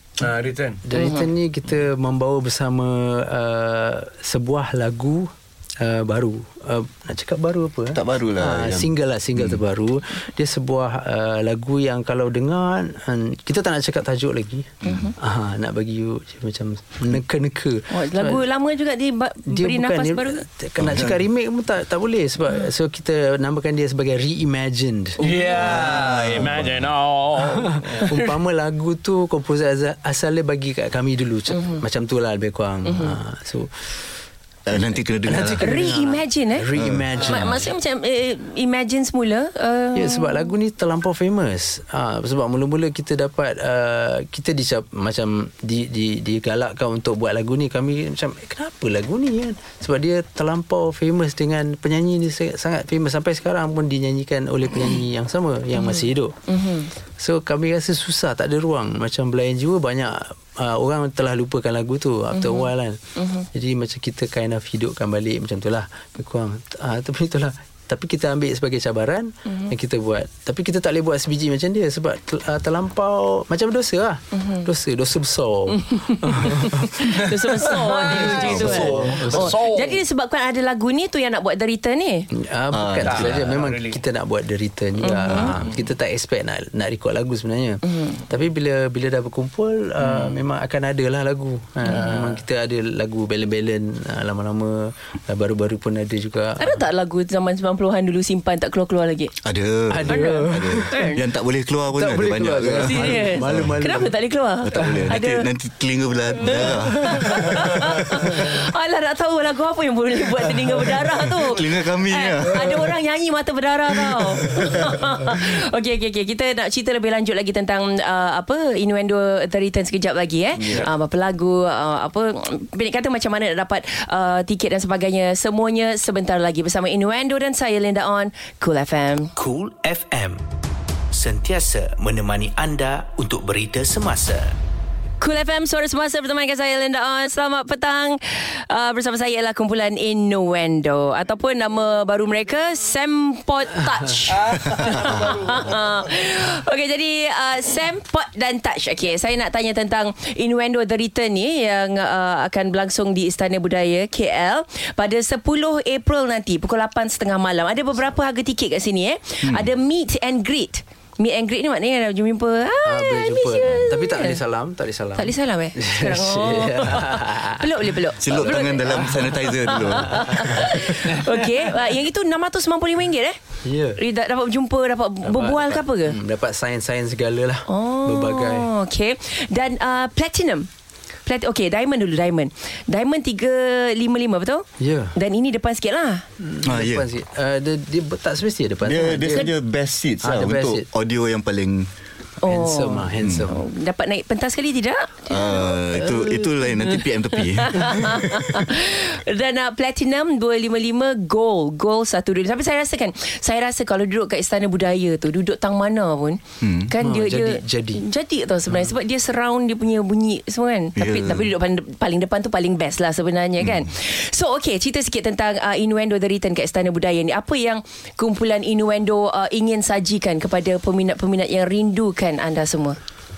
Ah, return. Dari uh-huh. ni kita membawa bersama uh, sebuah lagu uh, baru. Uh, nak cakap baru apa? eh? Tak baru lah, Ah, yang- single lah, single hmm. terbaru. Dia sebuah uh, lagu yang kalau dengar um, kita tak nak cakap tajuk lagi. Uh-huh. Ah, nak bagi you macam neka-neka. Oh, lagu Sebab- lama juga dia, ba- dia beri bukan nafas dia, baru. Hmm. tak- Nak cakap remake pun tak tak boleh sebab so kita namakan dia sebagai reimagined. Oh. Yeah, imagine all. Umpama lagu tu komposer asal, asalnya bagi kat kami dulu. Mhm. Mm-hmm. Macam tu lah lebih kurang. Mm-hmm. Ha, so Ah, Nanti kena dengar lah. nanti kena Reimagine, dengar eh? lah. Reimagine. Ma- maksudnya macam eh, imagine semula. Uh, Ya sebab lagu ni terlampau famous. Ha, sebab mula-mula kita dapat uh, kita dicap macam di di digalakkan untuk buat lagu ni kami macam eh, kenapa lagu ni kan? Sebab dia terlampau famous dengan penyanyi ni sangat, sangat famous sampai sekarang pun dinyanyikan oleh penyanyi yang sama yang masih hidup. So kami rasa susah tak ada ruang macam Belayan Jiwa banyak uh, orang telah lupakan lagu tu after a while kan. Jadi macam kita kind of hidupkan balik macam tu lah. Lebih Kurang uh, tapi itulah tapi kita ambil sebagai cabaran mm-hmm. yang kita buat tapi kita tak boleh buat sebiji macam dia sebab tel- uh, terlampau macam dosa lah mm-hmm. dosa dosa besar Dosa besar dia macam itu kan. Besar. Oh, jadi disebabkan ada lagu ni tu yang nak buat The Return ni. Ah, bukan tak, tu saja tak memang really. kita nak buat the return juga mm-hmm. kita tak expect nak nak record lagu sebenarnya mm-hmm. tapi bila bila dah berkumpul uh, memang akan ada lah lagu ha, memang kita ada lagu balance-balance uh, lama-lama uh, ah, baru-baru pun ada juga Ada tak lagu zaman 90 90-an dulu simpan tak keluar-keluar lagi? Ada. Ada. Ada. ada. Yang tak boleh keluar pun Tak ada boleh banyak. keluar. Keluar. Serius? Malu-malu. Kenapa tak boleh keluar? Tak boleh. Nanti, Ada nanti telinga berdarah. Alah nak tahu lagu apa yang boleh buat telinga berdarah tu. Eh, Telinga kami ya. Ada orang nyanyi mata berdarah tau. okey okey okey kita nak cerita lebih lanjut lagi tentang uh, apa Innuendo The Return sekejap lagi eh. Yeah. Ya. Uh, apa lagu uh, apa pendek kata macam mana nak dapat uh, tiket dan sebagainya semuanya sebentar lagi bersama Innuendo dan saya Linda On Cool FM. Cool FM. Sentiasa menemani anda untuk berita semasa. Cool FM Suara Semasa berteman dengan saya Linda On Selamat petang uh, Bersama saya ialah kumpulan Innuendo Ataupun nama baru mereka Sempot Touch Okay jadi uh, Sempot dan Touch Okay saya nak tanya tentang Innuendo The Return ni Yang uh, akan berlangsung di Istana Budaya KL Pada 10 April nanti Pukul 8.30 malam Ada beberapa harga tiket kat sini eh hmm. Ada meet and greet Meet and greet ni maknanya dah jumpa Ah, Hai, I boleh jumpa. miss you. Tapi tak boleh salam, tak boleh salam. Tak boleh salam eh Sekarang oh. Shit. Peluk boleh peluk Celup Peluk tangan boleh. dalam sanitizer dulu. Okey uh, Yang itu RM695 eh Ya. Eh, da- Dapat berjumpa Dapat, dapat berbual ke apa ke Hmm, dapat sains-sains segala lah. Oh Berbagai. Okey Dan uh, platinum Plat okay, diamond dulu, diamond. Diamond 355, betul? Ya. Dan ini depan sikit lah. ha, ya. Depan sikit. Uh, dia, dia ber- tak semestinya depan Dia sangat. dia saja best seats Ah, lah the best untuk seat. audio yang paling Oh. handsome lah, handsome. Dapat naik pentas sekali tidak? Ah, itu itu lain nanti PM tepi. Dan uh, platinum 255 gold gold 125 tapi saya rasa kan saya rasa kalau duduk kat istana budaya tu duduk tang mana pun hmm. kan Ha, dia jadi- dia jadi. jadi tau sebenarnya sebab dia surround dia punya bunyi semua kan yeah. tapi Ya. tapi duduk paling, paling depan tu paling best lah sebenarnya hmm. kan so okay cerita sikit tentang uh, Innuendo The Return kat istana budaya ni apa yang kumpulan Innuendo uh, ingin sajikan kepada peminat-peminat yang rindukan anda semua